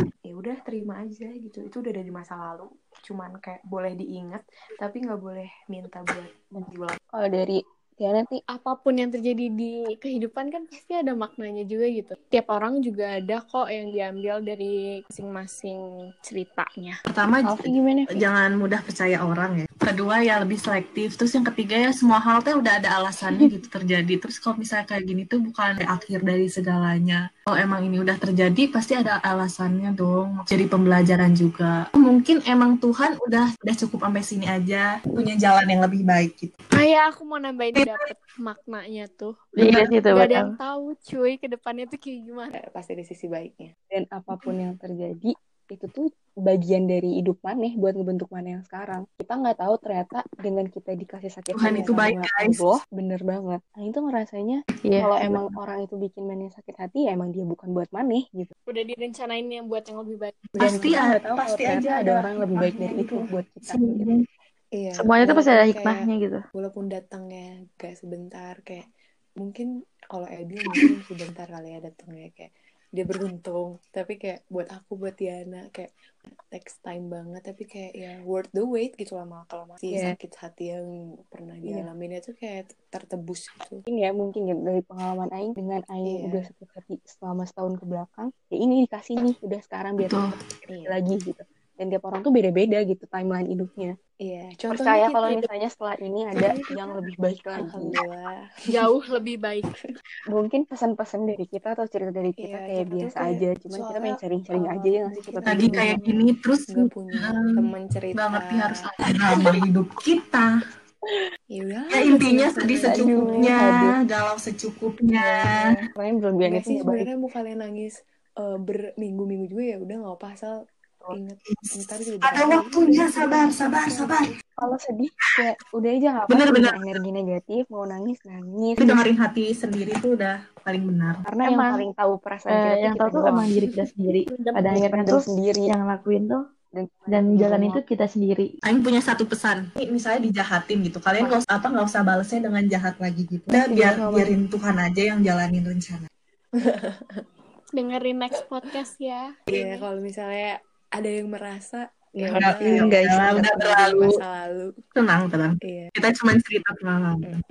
ya udah terima aja gitu itu udah dari masa lalu cuman kayak boleh diingat tapi nggak boleh minta buat Hmm. diulang kalau dari Tiana nih apapun yang terjadi di kehidupan kan pasti ada maknanya juga gitu. Tiap orang juga ada kok yang diambil dari masing-masing ceritanya. pertama Alfi gimana Fi? jangan mudah percaya orang ya kedua ya lebih selektif terus yang ketiga ya semua hal tuh udah ada alasannya gitu terjadi terus kalau misalnya kayak gini tuh bukan akhir dari segalanya kalau emang ini udah terjadi pasti ada alasannya dong jadi pembelajaran juga mungkin emang Tuhan udah udah cukup sampai sini aja punya jalan yang lebih baik gitu Kayak aku mau nambahin dapet maknanya tuh. Iya sih itu Gak ada betul. yang tahu cuy ke depannya tuh kayak gimana. Eh, pasti di sisi baiknya dan apapun yang terjadi itu tuh bagian dari hidup maneh buat ngebentuk maneh yang sekarang kita nggak tahu ternyata dengan kita dikasih sakit Tuhan hati itu baik, sama guys. Allah bener banget nah itu ngerasanya Iya. kalau emang orang itu bikin maneh sakit hati ya emang dia bukan buat maneh gitu Udah direncanain yang buat yang lebih baik. dan Pasti kita ada- nggak tahu kalau pasti ternyata aja ada ada orang yang lebih baik dari hikmahnya itu gitu. buat kita gitu Sebenarnya. iya Semuanya tuh pasti walaupun ada kayak hikmahnya gitu. walaupun datangnya gak sebentar kayak mungkin kalau Ebil mungkin sebentar kali ya datangnya kayak dia beruntung tapi kayak buat aku buat Diana kayak takes time banget tapi kayak ya worth the wait gitu lama kalau masih ya sakit hati yang pernah Iya. dialamin itu kayak tertebus gitu mungkin ya mungkin ya dari pengalaman Aing dengan Aing iya udah sakit hati selama setahun ke belakang ya ini dikasih nih udah sekarang biar Betul. iya lagi gitu dan tiap orang tuh beda-beda gitu timeline hidupnya gitu. iya contohnya gitu. percaya kita kalau misalnya setelah ini ada contohnya kita yang lebih baik lagi. Iya. alhamdulillah Jauh lebih baik. Mungkin pesan-pesan dari kita atau cerita dari Iya, kita kayak siapa tahu biasa kayak aja, cuman kita soalnya pengen sharing-sharing eh, aja ya nggak sih mungkin kita kita tuh lagi juga kayak nggak gini terus nggak punya eh, teman nggak cerita. ngerti harus ada drama hidup kita Ya udah ya intinya sedih senang-senang aja. secukupnya aduh. galau secukupnya Iya. Kalian belum biar Enggak itu sih nggak baik. sebenarnya mau kalian nangis eh, berminggu-minggu juga ya udah nggak apa asal ingat ntar juga ada berlalu. waktunya sabar sabar sabar Kalau sedih kayak udah aja nggak apa-apa bener-bener dengan energi gitu. negatif, mau nangis nangis. tapi dengerin hati sendiri tuh udah paling benar Karena yang Emang paling tahu eh, perasaan kita tuh yang tahu kita tuh emang doang. diri kita sendiri. Pada akhirnya Dipendam tuh sendiri yang lakuin tuh dan gimana dan cara jalan itu ngomong. kita sendiri. Aing punya satu pesan Ini misalnya dijahatin gitu kalian nggak usah apa nggak usah balesnya dengan jahat lagi gitu udah Setuju biar sama Mane. biarin Tuhan aja yang jalanin rencana Iya, Dengerin next podcast ya. Iya kalau misalnya ada yang merasa ya udah udahlah ya ya iya, udah itu lah, udah udah menjadi terlalu masa lalu. tenang tenang Iya. kita cuma cerita pengalaman